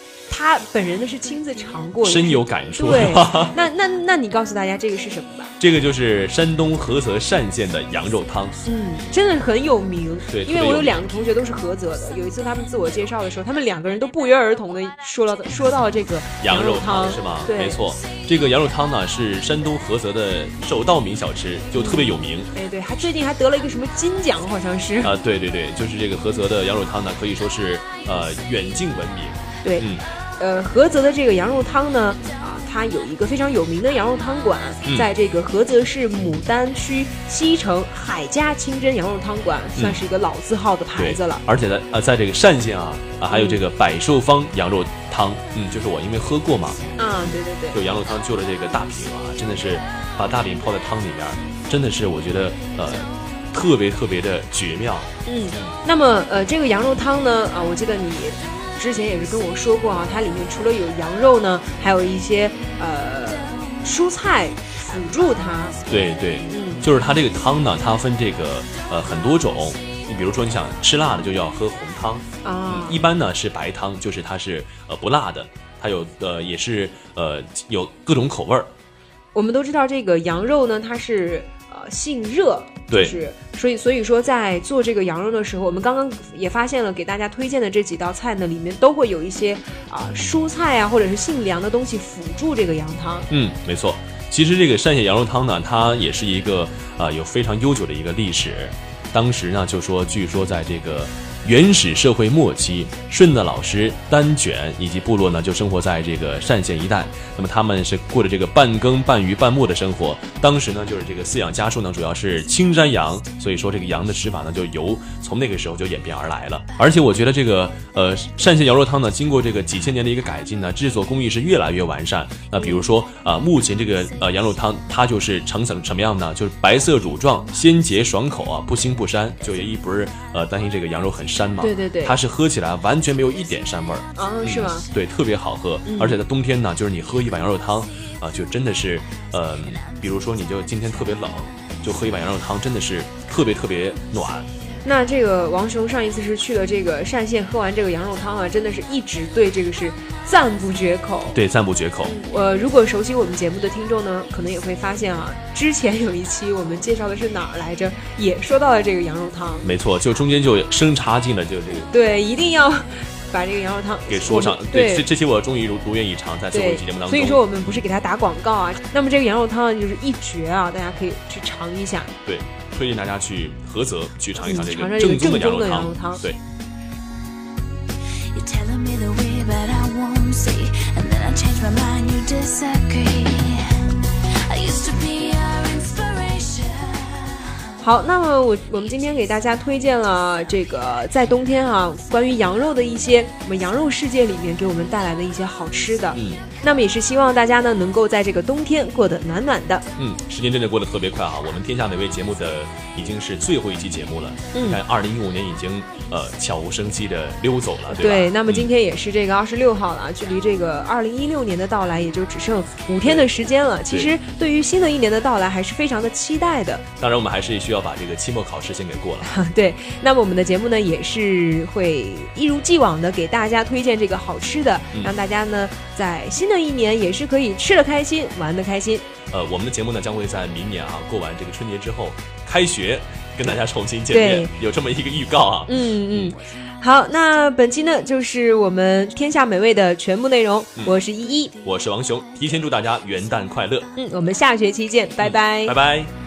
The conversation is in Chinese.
他本人呢是亲自尝过的，深有感触。对，那那那你告诉大家这个是什么吧？ 这个就是山东菏泽单县的羊肉汤。嗯，真的很有名。对因为特别我有有名两个同学都是菏泽的，有一次他们自我介绍的时候，他们两个人都不约而同的说了说到了这个羊肉肉汤是吗？对，没。错，这个羊肉汤呢是山东菏泽的首道名小吃，就特别有 名。哎，对，还最近还得了一个什么金奖，好像是。啊、对对对，就是这个菏泽的羊肉汤呢，可以说是呃远近闻名。对，嗯，呃，菏泽的这个羊肉汤呢，啊，它有一个非常有名的羊肉汤馆，嗯在这个菏泽市牡丹区西城海家清真羊肉汤馆，嗯算是一个老字号的牌对子了。。而且呢，呃，在这个单县啊啊，还有嗯这个百寿坊羊肉汤，嗯，就是我因为喝过嘛，啊，对对对。就羊肉汤就了这个大饼啊，真的是把大饼泡在汤里面儿，真的是我觉得呃特别特别的绝妙。嗯，那么呃，这个羊肉汤呢，啊，我记得你之前也是跟我说过啊，它里面除了有羊肉呢，还有一些呃蔬菜辅助它。对对，嗯就是它这个汤呢，它分这个呃很多种，你比如说你想吃辣的就要喝红汤，嗯啊，一般呢是白汤，就是它是呃不辣的，它有呃也是呃有各种口味儿，我们都知道这个羊肉呢，它是呃性热，对就是所以所以说在做这个羊肉的时候，我们刚刚也发现了，给大家推荐的这几道菜呢，里面都会有一些啊、蔬菜啊或者是性凉的东西辅助这个羊汤。嗯，没错。其实这个单县羊肉汤呢，它也是一个啊、呃有非常悠久的一个历史。当时呢，就说据说在这个原始社会末期，舜的老师丹卷以及部落呢，就生活在这个单县一带。那么他们是过着这个半耕半渔半牧的生活。当时呢，就是这个饲养家畜呢，主要是青山羊，所以说这个羊的吃法呢，就由从那个时候就演变而来了。而且我觉得这个呃单县羊肉汤呢，经过这个几千年的一个改进呢，制作工艺是越来越完善。那比如说啊、目前这个呃羊肉汤它就是呈什什么样呢？就是白色乳状，鲜洁爽口啊，不腥不膻。就也一不是呃担心这个羊肉很膻嘛，对对对它是喝起来完全没有一点膻味儿。啊，是嗯吗？嗯对，特别好喝，而且在冬天呢，就是你喝一碗羊肉汤，啊，就真的是，呃，比如说你就今天特别冷，就喝一碗羊肉汤，真的是特别特别暖。那这个王雄上一次是去了这个单县，喝完这个羊肉汤啊，真的是一直对这个是赞不绝口。对，赞不绝口。呃，如果熟悉我们节目的听众呢，可能也会发现啊，之前有一期我们介绍的是哪儿来着，也说到了这个羊肉汤。没错，就中间就生插进了就这个对，一定要把这个羊肉汤给说上我们。对，这对这期我终于如如愿以偿，在最后一对期节目当中。所以说我们不是给他打广告啊。那么这个羊肉汤就是一绝啊，大家可以去尝一下。对，推荐大家去菏泽去尝一尝嗯这尝个尝这个宗的正羊宗的肉羊肉汤对， You're telling me the way, but I won't see. And then I change my mind, you disagree. I used to be your inspiration. 好，那么我我们今天给大家推荐了这个在冬天啊，关于羊肉的一些我们羊肉世界里面给我们带来的一些好吃的。嗯那么也是希望大家呢能够在这个冬天过得暖暖的。嗯，时间真的过得特别快啊！我们《天下美味》节目的已经是最后一期节目了，嗯你看，二零一五年已经呃悄无声息的溜走了，对吧？那么嗯今天也是这个二十六号了啊，距离这个二零一六年的到来也就只剩五天的时间了。其实对于新的一年的到来，还是非常的期待的。嗯当然，我们还是需要把这个期末考试先给过 了。对，那么我们的节目呢，也是会一如既往的给大家推荐这个好吃的，嗯让大家呢在新的一年也是可以吃的开心，玩的开心。呃，我们的节目呢将会在明年啊过完这个春节之后开学，跟大家重新见对面，有这么一个预告啊。嗯嗯。好，那本期呢就是我们天下美味的全部内容。我是依依，我是王雄，提前祝大家元旦快乐，嗯，我们下学期见，拜拜拜拜。